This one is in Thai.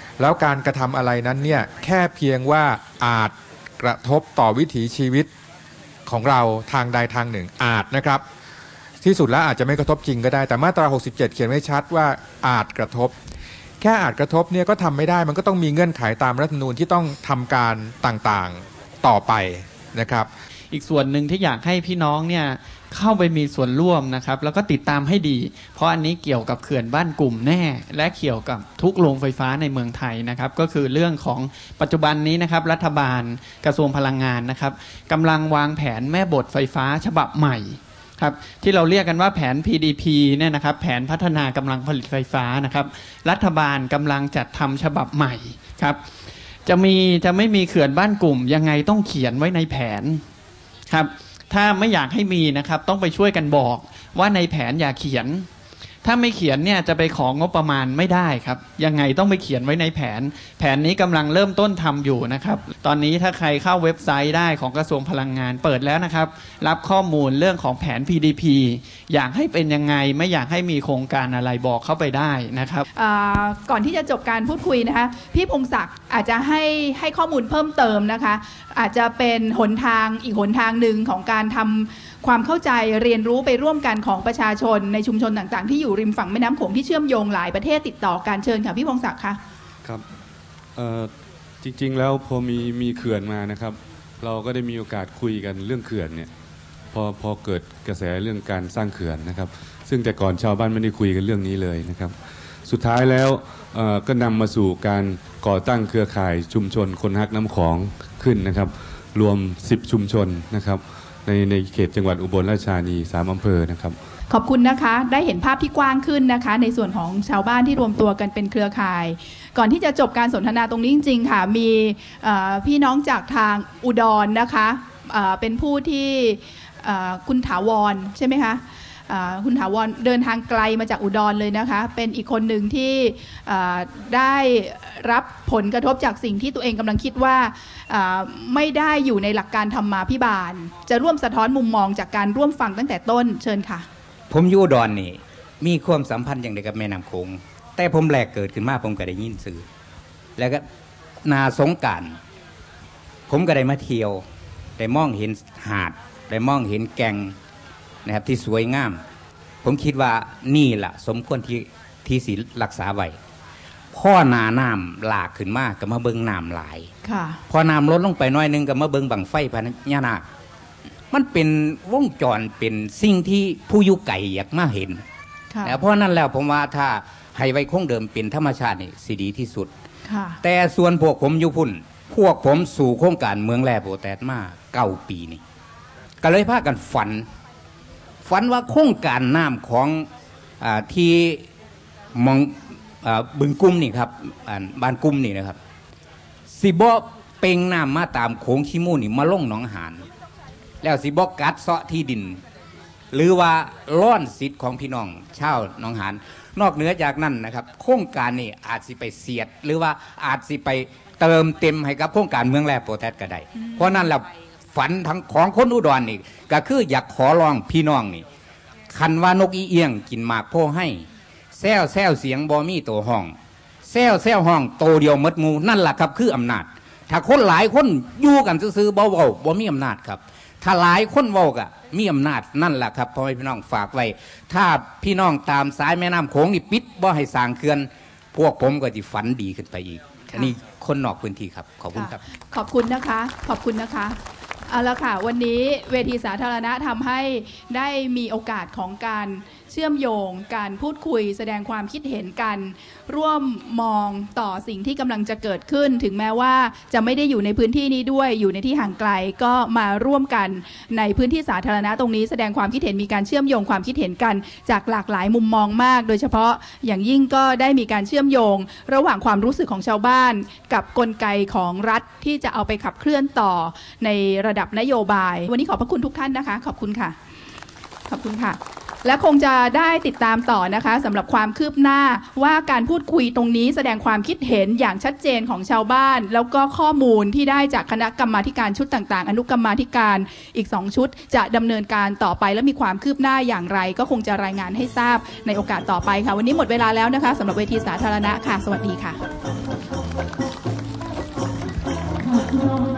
แล้วการกระทำอะไรนั้นเนี่ยแค่เพียงว่าอาจกระทบต่อวิถีชีวิตของเราทางใดทางหนึ่งอาจนะครับ ที่สุดแล้วอาจจะไม่กระทบจริงก็ได้ แต่มาตรา 67 เขียนไว้ชัดว่าอาจกระทบ แค่อาจกระทบเนี่ยก็ทำไม่ได้ มันก็ต้องมีเงื่อนไขตามรัฐธรรมนูญที่ต้องทำการต่างๆต่อไปนะครับ อีกส่วนหนึ่งที่อยากให้พี่น้องเนี่ย เข้าไปมีส่วนร่วมนะครับ แล้วก็ติดตามให้ดี เพราะอันนี้เกี่ยวกับเขื่อนบ้านกลุ่มแน่ และเกี่ยวกับทุกโรงไฟฟ้าในเมืองไทยนะครับ ก็คือเรื่องของปัจจุบันนี้นะครับ รัฐบาลกระทรวงพลังงานนะครับกำลังวางแผนแม่บทไฟฟ้าฉบับใหม่ครับที่เราเรียกกันว่าแผน PDP เนี่ยนะครับแผนพัฒนากำลังผลิตไฟฟ้านะครับ รัฐบาลกำลังจัดทำฉบับใหม่ครับจะมีจะไม่มีเขื่อนบ้านกลุ่ม ยังไงต้องเขียนไว้ในแผนครับ ถ้าไม่อยากให้มีนะครับ ต้องไปช่วยกันบอกว่าในแผนอย่าเขียน ถ้าไม่เขียนเนี่ยจะไปของงบประมาณไม่ได้ครับ ยังไงต้องไปเขียนไว้ในแผน แผนนี้กำลังเริ่มต้นทำอยู่นะครับ ตอนนี้ถ้าใครเข้าเว็บไซต์ได้ของกระทรวงพลังงานเปิดแล้วนะครับ รับข้อมูลเรื่องของแผน PDP อยากให้เป็นยังไงไม่อยากให้มีโครงการอะไรบอกเข้าไปได้นะครับก่อนที่จะจบการพูดคุยนะคะพี่พงศักดิ์อาจจะให้ให้ข้อมูลเพิ่มเติมนะคะ อาจจะเป็นหนทางอีกหนทางหนึ่งของการทำ ความเข้าใจเรียนรู้ไปร่วมกันของประชาชนในชุมชนต่างๆ ที่อยู่ริมฝั่งแม่น้ำโขงที่เชื่อมโยงหลายประเทศติดต่อการเชิญค่ะพี่พงศักดิ์คะครับจริงๆแล้วพอมีมีเขื่อนมานะครับ เราก็ได้มีโอกาสคุยกันเรื่องเขื่อนเนี่ยพอพอเกิดกระแสเรื่องการสร้างเขื่อนนะครับ ซึ่งแต่ก่อนชาวบ้านไม่ได้คุยกันเรื่องนี้เลยนะครับ สุดท้ายแล้วก็นำมาสู่การก่อตั้งเครือข่ายชุมชนคนฮักน้ำของขึ้นนะครับ รวม 10 ชุมชนนะครับ ในในเขตจังหวัดอุบลราชธานีสามอำเภอนะครับ ขอบคุณนะคะ ได้เห็นภาพที่กว้างขึ้นนะคะ ในส่วนของชาวบ้านที่รวมตัวกันเป็นเครือข่าย ก่อนที่จะจบการสนทนาตรงนี้จริงๆค่ะ มีพี่น้องจากทางอุดรนะคะเป็นผู้ที่คุณถาวรใช่ไหมคะ คุณถาวรเดินทางไกลมาจากอุดรเลยนะคะ เป็นอีกคนหนึ่งที่ได้รับผลกระทบจากสิ่งที่ตัวเองกำลังคิดว่าไม่ได้อยู่ในหลักการธรรมาพิบาล จะร่วมสะท้อนมุมมองจากการร่วมฟังตั้งแต่ต้นเชิญค่ะ ผมอยู่อุดอนนี่มีความสัมพันธ์อย่างไรกับแม่น้ำโขงแต่ผมแหลกเกิดขึ้นมาผมก็ได้ยินสื่อ แล้วก็นาสงการผมก็ได้มาเที่ยว ได้มองเห็นหาด ได้มองเห็นแกง นะครับที่สวยงาม ผมคิดว่านี่แหละสมควรที่ที่สิรักษาไว้พ่อนาน้ำหลากขึ้นมากก็มาเบิงน้ำหลายค่ะพอน้ำลดลงไปหน้อยหนึงก็มาเบิงบังไฟพญานาคมันเป็นวงจรเป็นสิ่งที่ผู้อยู่ไก่อยากมาเห็นค่ะแล้วเพราะนั้นแล้วผมว่าถ้าให้ไว้คงเดิมเป็นธรรมชาตินี่สิดีที่สุดค่ะแต่ส่วนพวกผมอยู่พุ่น พวกผมสู่โครงการเมืองแร่โปรแตดมาเก้าปีนี่ก็เลยพากันฝัน ฝันว่าโครงการน้ำของอที่มองอบึงกุ้มนี่ครับบ้านกุ้มนี่นะครับสิบอเป่งน้ำมาตามโขงขี้มูนี่มาล่งหนองหานแล้วสิบอกกัดเซาะที่ดิน หรือว่าร่อนสิทธิ์ของพี่น้องชาวหนองหานนอกเหนือจากนั้นนะครับ โครงการนี่อาจสิไปเสียด หรือว่าอาจสิไปเติมเต็มให้กับโครงการเมืองแร่โปรแทสก็ได้เพราะนั้นแล้ว ฝันทั้งของคนอุดรนี่ก็คืออยากขอร้องพี่น้องนี่คันว่านกอีเอียงกินหมากโพให้แซวแซวเสียงบอมีตัวห้องแซวแซวห้องโตเดียวมดมูนั่นแหละครับ คืออำนาจ ถ้าคนหลายคนอยู่กันซื่อๆบ่เว้าบ่มีอำนาจครับ ถ้าหลายคนเว้ากะมีอำนาจนั่นแหละครับพ่อพี่น้องฝากไว้ ถ้าพี่น้องตามสายแม่น้ำโขงนี่ปิดบ่ให้สางเขื่อน พวกผมก็จะฝันดีขึ้นไปอีกอันนี้คนนอกพื้นที่ครับ ขอบคุณครับ ขอบคุณนะคะ ขอบคุณนะคะ เอาละค่ะ วันนี้เวทีสาธารณะทำให้ได้มีโอกาสของการ ชื่อมโยง การพูดคุยแสดงความคิดเห็นกัน ร่วมมองต่อสิ่งที่กำลังจะเกิดขึ้น ถึงแม้ว่าจะไม่ได้อยู่ในพื้นที่นี้ด้วยอยู่ในที่ห่างไกลก็มาร่วมกันในพื้นที่สาธารณะตรงนี้แสดงความคิดเห็นมีการเชื่อมโยงความคิดเห็นกัน จากหลากหลายมุมมองมาก โดยเฉพาะอย่างยิ่งก็ได้มีการเชื่อมโยง ระหว่างความรู้สึกของชาวบ้าน กับกลไกของรัฐที่จะเอาไปขับเคลื่อนต่อในระดับนโยบาย วันนี้ขอบพระคุณทุกท่านนะคะ ขอบคุณค่ะ ขอบคุณค่ะ และคงจะได้ติดตามต่อนะคะสำหรับความคืบหน้าว่าการพูดคุยตรงนี้แสดงความคิดเห็นอย่างชัดเจนของชาวบ้าน แล้วก็ข้อมูลที่ได้จากคณะกรรมาการชุดต่าง ๆ อนุกรรมธิการอีก 2 ชุด จะดำเนินการต่อไปและมีความคืบหน้าอย่างไร ก็คงจะรายงานให้ทราบในโอกาสต่อไปค่ะ วันนี้หมดเวลาแล้วนะคะสำหรับเวทีสาธารณะค่ะ สวัสดีค่ะ